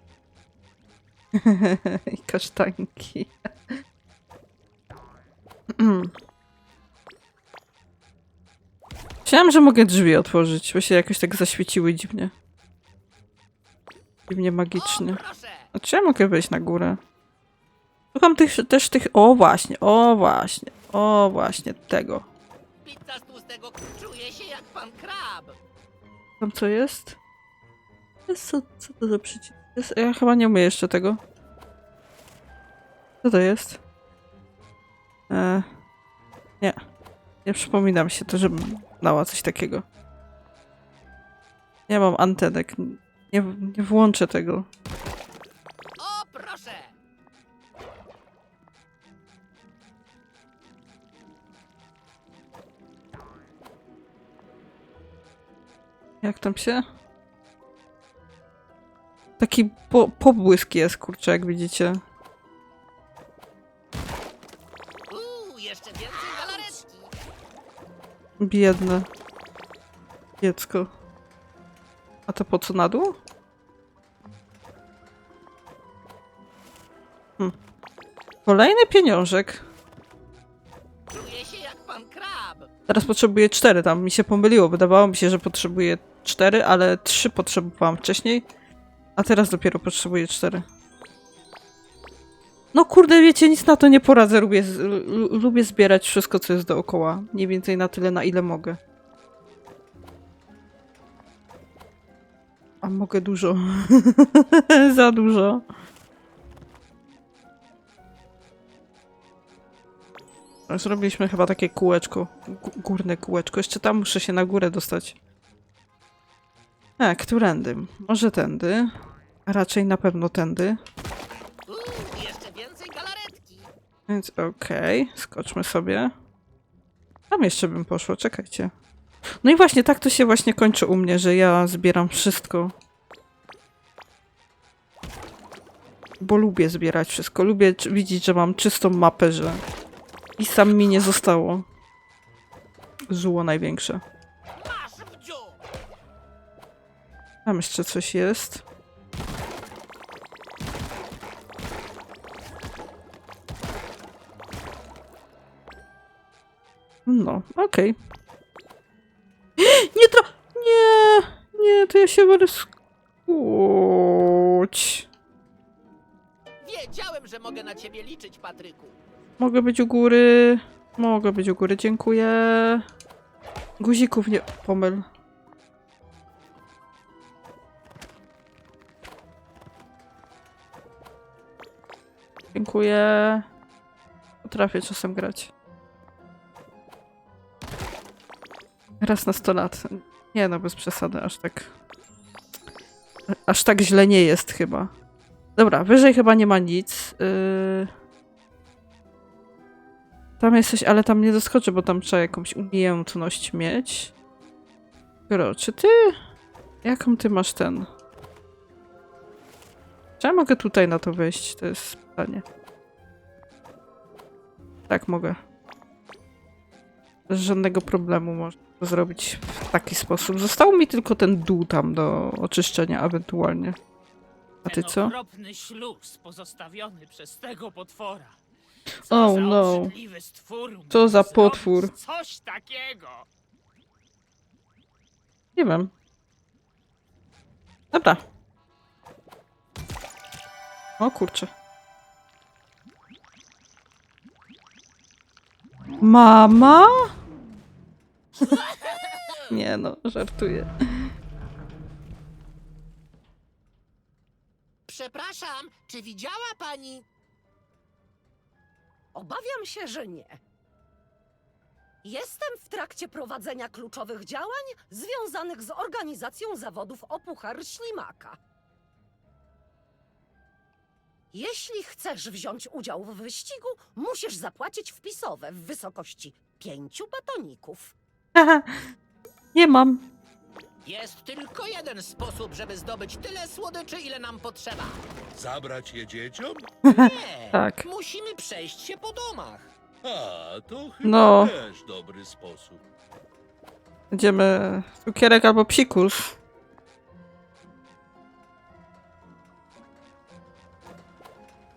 I kasztanki. Myślałam, że mogę drzwi otworzyć, bo się jakoś tak zaświeciły dziwnie. Dziwnie magicznie. A czy ja mogę wejść na górę? Szukam tych, też tych... O właśnie, o właśnie, o właśnie tego. Pizza z tłustego czuje się jak pan krab. Tam co jest? jest co, co to za przycisk? Jest, ja chyba nie umiem jeszcze tego. Co to jest? E, nie. Nie przypominam się to, żebym dała coś takiego. Nie mam antenek. Nie, nie włączę tego. O, proszę. Jak tam się? Taki po, pobłysk jest, kurczę, jak widzicie. Uuu, jeszcze więcej galaretki. Biedne. Dziecko. A to po co na dół? Hm. Kolejny pieniążek. Się jak pan krab. Teraz potrzebuję cztery, tam mi się pomyliło. Wydawało mi się, że potrzebuję cztery, ale trzy potrzebowałam wcześniej. A teraz dopiero potrzebuję cztery. No kurde, wiecie, nic na to nie poradzę. Lubię, lubię zbierać wszystko, co jest dookoła. Mniej więcej na tyle, na ile mogę. A mogę dużo. Za dużo. Zrobiliśmy chyba takie kółeczko. gó- Górne kółeczko. Jeszcze tam muszę się na górę dostać. Tak, którędy? Może tędy. A raczej na pewno tędy. Uuu, jeszcze więcej galaretki. Więc okej, skoczmy sobie. Tam jeszcze bym poszła, czekajcie. No i właśnie, tak to się właśnie kończy u mnie, że ja zbieram wszystko. Bo lubię zbierać wszystko. Lubię widzieć, że mam czystą mapę, że i sam mi nie zostało. Zło największe. Tam jeszcze coś jest. No, okej. Nie tra... Nie! Nie, to ja się będę skuć. Wiedziałem, że mogę na ciebie liczyć, Patryku. Mogę być u góry. Mogę być u góry, dziękuję. Guzików nie pomyl. Dziękuję. Potrafię czasem grać. Raz na 100 lat. Nie no, bez przesady, aż tak. Aż tak źle nie jest chyba. Dobra, wyżej chyba nie ma nic. Yy... Tam jest coś, ale tam nie doskoczę, bo tam trzeba jakąś umiejętność mieć. Gro, czy ty... Jaką ty masz ten... Czy ja mogę tutaj na to wejść? To jest pytanie. Tak, mogę. Bez żadnego problemu to zrobić w taki sposób. Został mi tylko ten dół tam do oczyszczenia ewentualnie. A ty co? okropny śluz pozostawiony przez tego potwora. Oh, Co za no. obrzydliwy stwór mógł Co za zrobić potwór. Coś takiego. Nie wiem. Dobra. O kurczę. Mama? Nie no, żartuję. Przepraszam, czy widziała pani... Obawiam się, że nie. Jestem w trakcie prowadzenia kluczowych działań związanych z organizacją zawodów o Puchar Ślimaka. Jeśli chcesz wziąć udział w wyścigu, musisz zapłacić wpisowe w wysokości pięciu batoników. Nie mam. Jest tylko jeden sposób, żeby zdobyć tyle słodyczy, ile nam potrzeba. Zabrać je dzieciom? Nie, Tak. musimy przejść się po domach. A, to chyba No. też dobry sposób. Będziemy cukierek albo psikus.